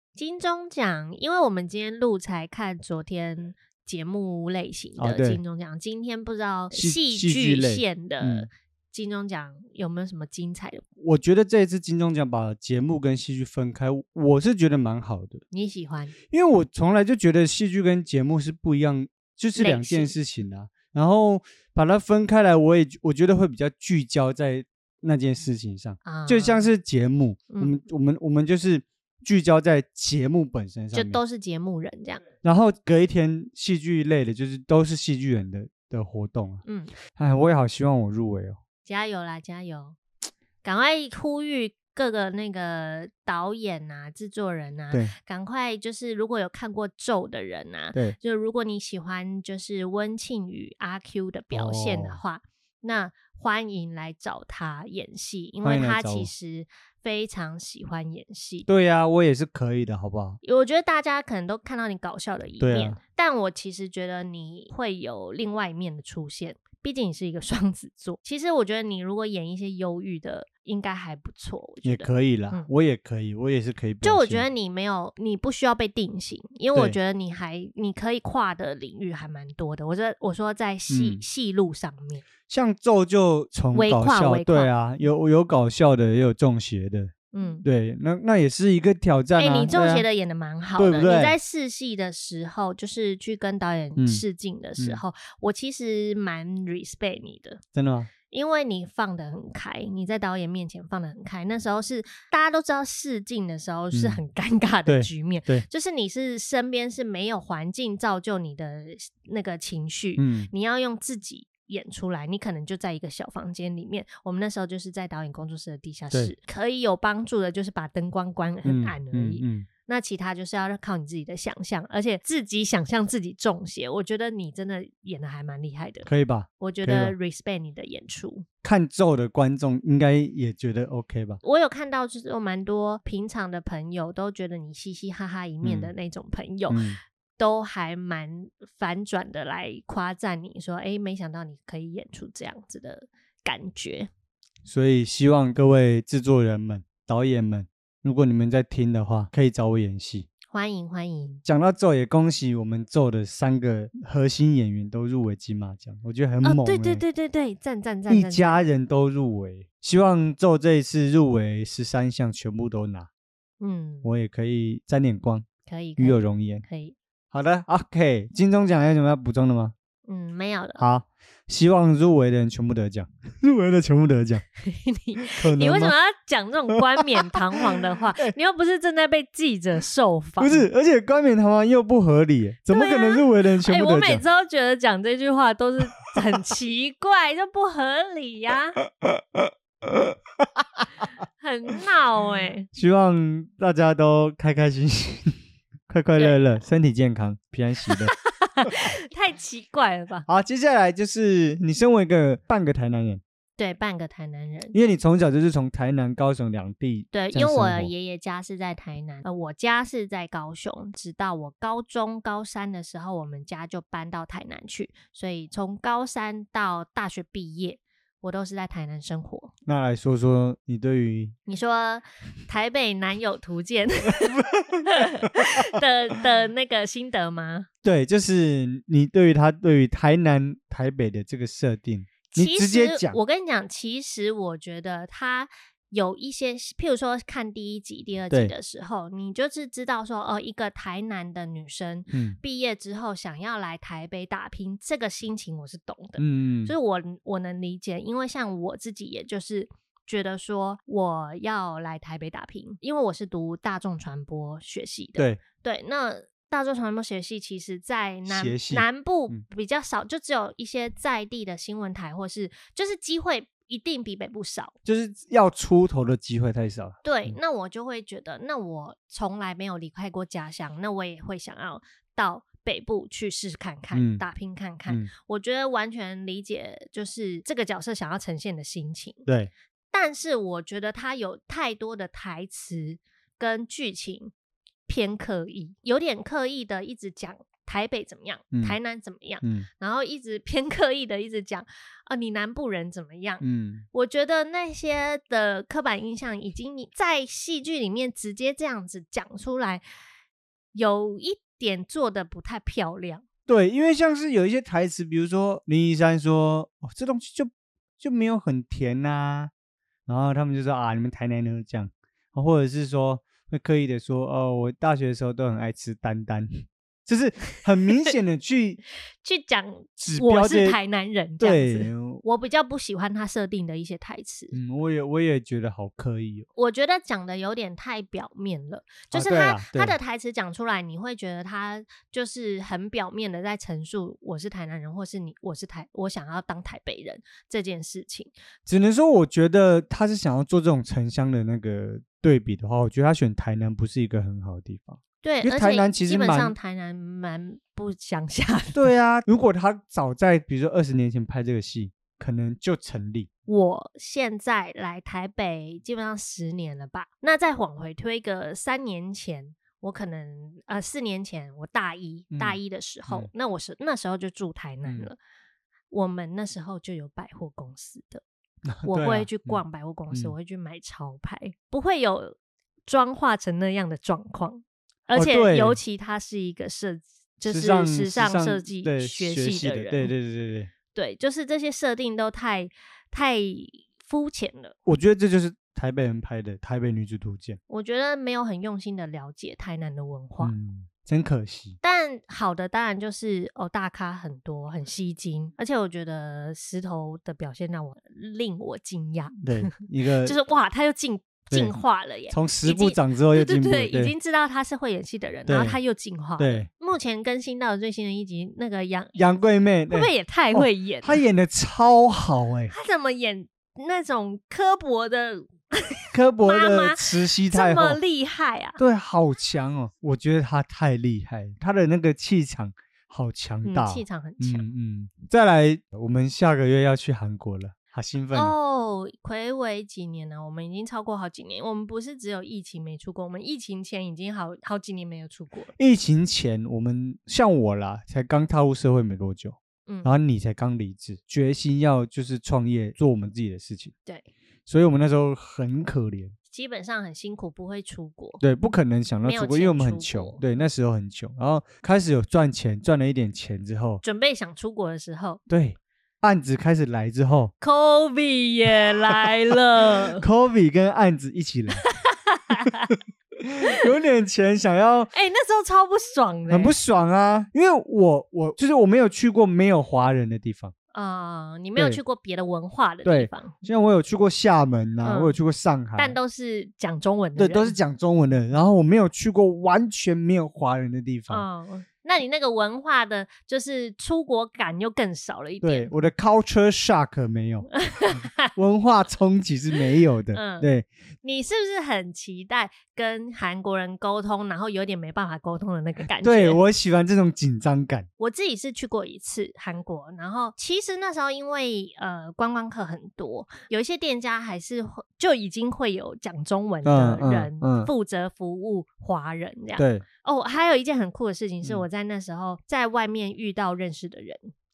金钟奖，因为我们今天录才看昨天节目类型哦的对金钟奖，今天不知道戏戏戏剧剧类线嗯的金钟奖有没有什么精彩的？我觉得这一次金钟奖把节目跟戏剧分开，我是觉得蛮好的，你喜欢？因为我从来就觉得戏剧跟节目是不一样，就是类两件型事情啦、然后把它分开来，我也我觉得会比较聚焦在那件事情上，啊、就像是节目，我嗯们我们我们就是聚焦在节目本身上呃就面，都是节目人这样，然后隔一天戏剧类的，就是都是戏剧人的的活动啊。嗯，哎，我也好希望我入围哦。加油啦，加油！赶快呼吁各个那个导演啊、制作人啊，对赶快就是如果有看过《咒》的人啊， 对，就如果你喜欢就是温庆宇阿 Q 的表现的哦话，那欢迎来找他演戏，因欢为迎来他找我其实非常喜欢演戏。对呀、我也是可以的，好不好？我觉得大家可能都看到你搞笑的一对啊面，但我其实觉得你会有另外一面的出现。毕竟你是一个 双子座，其实我觉得你如果演一些忧郁的，应该还不错。我觉也得，可以啦，嗯我也可以，我也是可以表就我现。觉得你没有，你不需要被定型，因为我对觉得你还你可以跨的领域还蛮多的。我这我说在戏嗯戏、路上面，像咒就从微搞跨笑，微对跨啊，有有搞笑的，也有中邪的，嗯，对，那那也是一个挑战哎、啊。你中对啊邪的演的蛮好对的。不对你在试戏的时候，就是去跟导演嗯试镜的时嗯候，我其实蛮 respect 你的。真的吗？因为你放得很开，你在导演面前放得很开。那时候是大家都知道试镜的时候是嗯很尴尬对的局面，对就是你是身边是没有环境造就你的那个情绪，嗯，你要用自己。演出来，你可能就在一个小房间里面。我们那时候就是在导演工作室的地下对室，可以有帮助的就是把灯光关嗯很暗而嗯已。嗯那其他就是要靠你自己的想象，而且自己想象自己中邪。我觉得你真的演的还蛮厉害的，可以吧？我觉可以哦得吧 respect 你的演出。看咒的观众应该也觉得 OK 吧？我有看到，就是有蛮多平常的朋友都觉得你嘻嘻哈哈一面的那种朋友，嗯，都还蛮反转的来夸赞你说：“哎、没想到你可以演出这样子的感觉。所以希望各位制作人们、导演们，如果你们在听的话，可以找我演戏。”欢迎欢迎，讲到咒，也恭喜我们咒的三个核心演员都入围金马奖，我觉得很哦猛、欸，对对对对对，赞赞赞一赞！家人都入围，希望咒这一次入围十三项全部都拿，嗯，我也可以沾点光，可以可与有以容颜。可以，好的，OK，金钟奖还有什么要补充的吗？嗯，没 有了。好，希望入围的人全部得奖， 入围的全部得奖，你可你能为什么吗？哎要讲这种冠冕堂皇的 话？你又不是正在被记者受访，不是，而且冠冕堂皇又不合理欸，怎么可能入围的人哎、全部我得每奖？次都觉得讲这句话都是很奇怪，就不合理呀、很闹 哎、希望大家都开开心心、 快快乐乐、身体健康、平安喜 乐。太奇怪了吧？好，接下来就是你身为一个半个台南人，对，半个台南人。因为你从小就是从台南、高雄两地对，这因样为生我活爷爷家是在台南，呃，我家是在高雄，直到我高中高三的时候，我们家就搬到台南去，所以从高三到大学毕业，我都是在台南生活。那来说说你对于 你说台北男友图鉴的的那个心得吗？对，就是你对于他对于台南、台北的这个设定，你其直接实讲我跟你讲，其实我觉得他有一些，譬如说看第一集、第二对集的时候，你就是知道说，哦，一个台南的女生嗯毕业之后想要来台北打拼，这个心情我是懂的，嗯，就是我我能理解，因为像我自己，也就是。觉得说我要来台北打拼，因为我是读大众传播学系的，对对，那大众传播学系其实，在南学系南部嗯比较少，就只有一些在地的新闻台，或是就是机会一定比北部少。就是要出头的机会太少了。对，嗯那我就会觉得，那我从来没有离开过家乡，那我也会想要到北部去试试看看，嗯打拼看看。嗯，我觉得完全理解，就是这个角色想要呈现的心情。对，但是我觉得他有太多的台词跟剧情偏刻意，有点刻意的一直讲。台北怎么样，嗯台南怎么样，嗯然后一直偏刻意的一直讲，啊，你南部人怎么样？嗯我觉得那些的刻板印象已经你在戏剧里面直接这样子讲出来，有一点做的不太漂亮。对，因为像是有一些台词，比如说林一山说：“哦，这东西就就没有很甜呐、然后他们就说：“啊，你们台南人都这样。”哦或者是说会刻意的说：“哦，我大学的时候都很爱吃丹丹。”就是很明显的 去去讲指标我这是台南人这样对子，，我比较不喜欢他设定的一些台词，嗯，我也我也觉得好刻意哦。我觉得讲的有点太表面了。就啊是对他、啦他对的台词讲出来，你会觉得他就是很表面的在陈述我是台南人，或是你我是台我想要当台北人这件事情。只能说，我觉得他是想要做这种城乡的那个对比的话，我觉得他选台南不是一个很好的地方。对，因为而台且南其基实本蛮上台南蛮不乡下 的。对啊，如果他早在比如说二十年前拍这个戏，可能就成立。我现在来台北基本上十年了吧，那再往回推个三年前，我可能呃四年前我大一、大嗯一的时候，嗯那我是那时候就住台南嗯了，我们那时候就有百货公司的， 我对啊会去嗯逛百货公嗯司，我会去买潮牌，不会有妆化成那样的状况，而哦且对尤其他是一个设计。就时是尚时尚设计对学学系系的的人，对对对对对，对，就是这些设定都太太肤浅了，我觉得这就是台北人拍的《台北女子图鉴》我觉得没有很用心的了解台南的文化。嗯，真可 惜。但好的当然就是哦，大咖很多，很吸睛，而且我觉得石头的表现让我令我惊讶，对，一个就是哇，他又进呃对进化了耶。从已十部经长之后又对对进步了，对，已经知道他是会演戏的人，然后他又进化。，对目前更新到的最新的一集，那个杨杨贵妹，会对不会也太哦会演了？她演的超好哎、他怎么演那种刻薄的科博妈妈的慈禧这太后么厉害啊？对，好强哦！我觉得他太厉害了，他的那个气场好强嗯大、，哦气场很强。嗯嗯。再来，我们下个月要去韩国了，好兴奋哦！哦，暌违几年了，我们已经超过好几年。我们不是只有疫情没出国，我们疫情前已经好好几年没有出国了。疫情前，我们像我啦，才刚踏入社会没多久，嗯然后你才刚离职，决心要就是创业，做我们自己的事情。对，所以我们那时候很可怜，基本上很辛苦，不会出国。对，不可能想到没有出国，因为我钱们很出穷国，对，那时候很穷。然后开始有赚钱，赚了一点钱之后，准备想出国的时候对，案子开始来之后， ，COVID 也 来了。 Kobe 跟案子一起 来， 有点钱想要哎、那时候超不爽的、欸很不爽啊，因为我我就是我没有去过没有华人的地方，啊、你没有对去过别的文化的地对方，像我有去过厦门呐、嗯我有去过上海，但都是讲中文的对人，都是讲中文的，然后我没有去过完全没有华人的地方，哦，那你那个文化的，就是出国感又更少了一对点。我的 culture shock 没 有，文化冲击是没有的，嗯对你是不是很期待跟韩国人沟通，然后有点没办法沟通的那个感觉？对我喜欢这种紧张感，我自己是去过一次韩国，然后其实那时候因为呃观光客很多，有一些店家还是会就已经会有讲中文的嗯嗯人嗯负责服务华人这样。对，哦，还有一件很酷的事情是，嗯我在那时候在外面遇到认识的人，